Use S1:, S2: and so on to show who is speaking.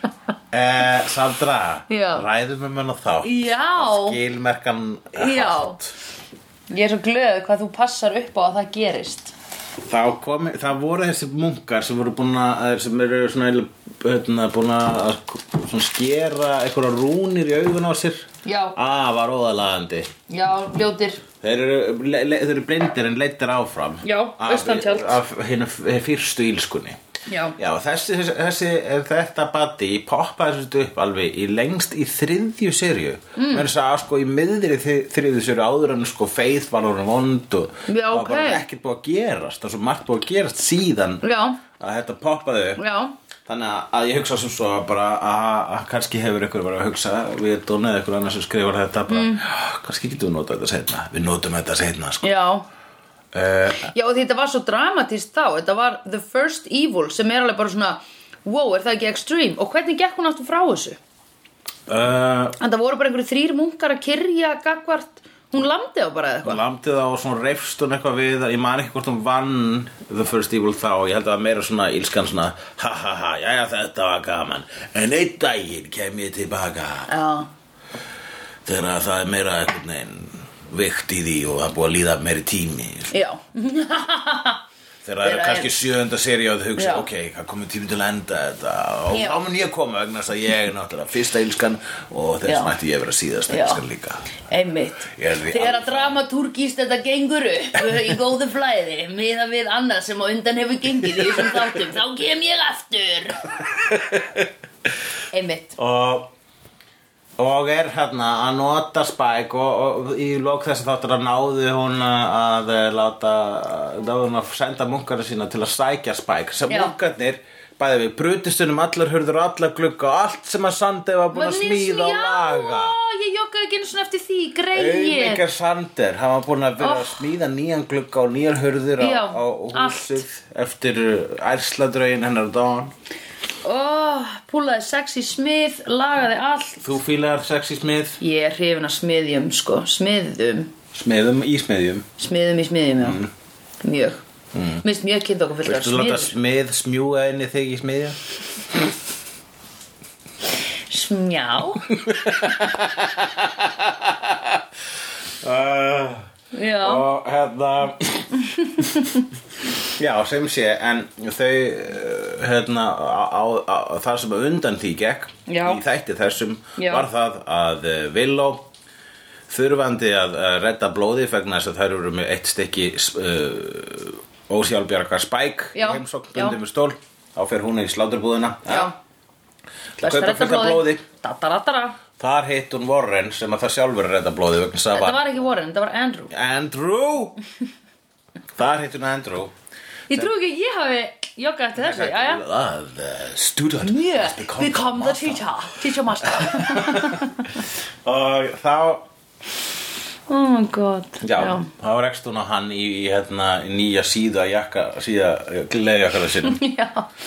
S1: eh, Sandra
S2: Já.
S1: Ræðum við mönn á þá
S2: Já
S1: Skilmerkan
S2: Já.
S1: hátt.
S2: Ég er svo glöð hvað þú passar upp á að það gerist
S1: Þá komi, það voru þessi munkar sem voru búin að eh, sem eru svona eiginlega, hérna, búin að svona skera einhverja rúnir í augun á sér
S2: Já.
S1: Ah, var óðalagandi
S2: Já, ljótir
S1: Þeir eru, le, le, þeir eru blindir en leittir áfram
S2: Já,
S1: Af-
S2: austantjald.
S1: Af hinn fyrstu ílskunni
S2: Já,
S1: Já, þessi, þessi, þetta bati poppaði þessu upp alveg í lengst í þriðju serju mm. Mér sagði að sko í miðri þri, þriðju serju áður en sko feið var orðin vond og
S2: Já,
S1: það var
S2: ok.
S1: bara ekkert búið að gerast það er svo margt búið að gerast síðan
S2: já,
S1: að þetta poppaði upp
S2: já
S1: Þannig að ég hugsa sem svo að bara að að kannski hefur ykkur bara að hugsa við dónaði ykkur annars sem skrifar þetta bara, "Ah, kannski getum við notað þetta setna við notum þetta setna sko.
S2: Já,
S1: uh,
S2: já og því þetta var svo dramatist þá Þetta var the first evil sem er alveg bara svona wow, er það ekki extreme? Og hvernig gekk hún aftur frá þessu?
S1: uh,
S2: En það voru bara einhverju þrýr munkar að kyrja gagvart, hún landi á bara eða eitthvað.
S1: Lamdi það og svona reyfst hún eitthvað við Ég man ekki hvort hún vann The First Evil þá Ég held að það var meira svona ílskan svona Ha ha ha, jæja þetta var gaman En einn daginn kem ég tilbaka
S2: Já,
S1: Þegar það er meira einhvern veginn Vikt í því og það er búið að líða meiri tími
S2: já, Mhm.
S1: Þegar það eru
S2: Þegar
S1: kannski
S2: er-
S1: sjöunda seri og þau hugsa
S2: Já.
S1: Ok, það komið tími til að enda þetta Og
S2: Já.
S1: þá mun ég koma vegna þess að ég er náttúrulega fyrsta ílskan Og þess
S2: Já.
S1: vegna ætti ég að vera síðasta
S2: Já.
S1: ílskan líka
S2: einmitt.
S1: Ég er því
S2: Þegar
S1: alfa.
S2: að dramatúrgist þetta gengur upp uh, í góðu flæði, miða við annað sem á undan hefur gengið í þessum þáttum, þá kem ég aftur. Einmitt.
S1: og og er hérna að nota Spike og, og í lók þess að þáttur að náði hún að eh, láta náði hún að senda munkarna sína til að sækja Spike sem
S2: Já.
S1: munkarnir bæði við brutistunum allar hurður allar glugga og allt sem að Sandi var búin að smíða og laga
S2: Já, ó, ég joggaði ekki einu svona eftir því, greið.
S1: Auðvitað Sander, hann var búin að vera að
S2: Oh.
S1: smíða nýjan glugga og nýjar hurðir
S2: Já,
S1: á, á húsið eftir uh, ærsladrögin hennar Dawn
S2: Ó, púlaði sexy smið, lagaði allt.
S1: Þú fílar sexy smið,
S2: Ég er hrifin að smiðjum, sko, smiðum.
S1: smiðum í smiðjum
S2: Smiðum í smiðjum, já. Mjög. Mm. Minnst mjög kynnt okkur fullt af
S1: Viltu láta
S2: smiðjum.
S1: smið smjúga inn í þig í smiðja?
S2: Smjá.
S1: Uh,
S2: Já.
S1: og hérna Já, sem sé en þau uh, hérna, á, á, á, það sem undan því gekk
S2: Já.
S1: í þætti þessum
S2: Já.
S1: var það að eh, Villó þurfandi að uh, redda blóði vegna þess að þær eru með eitt stykki uh, ósjálfbjargar spæk
S2: Já.
S1: heimsókn
S2: Já.
S1: bundum við stól þá fer hún í sláturbúðina
S2: Já.
S1: að kaupa fullt af blóði
S2: Dataratara.
S1: Þar hitt hún Warren sem að það sjálfur er redda blóði vegna þess að
S2: Þetta var ekki Warren, þetta var Andrew.
S1: Andrew Þar hitt hún Andrew
S2: Ég trú ekki að ég hafi joggað eftir þessu, já, já.
S1: Það uh, student has
S2: Mjög.
S1: become
S2: Become the
S1: master.
S2: teacher. Teacher master.
S1: Og þá
S2: oh my god.
S1: Já, þá rekst hún á hann í, í hérna, nýja síða jakka síða gleðjakkara sinum
S2: Já.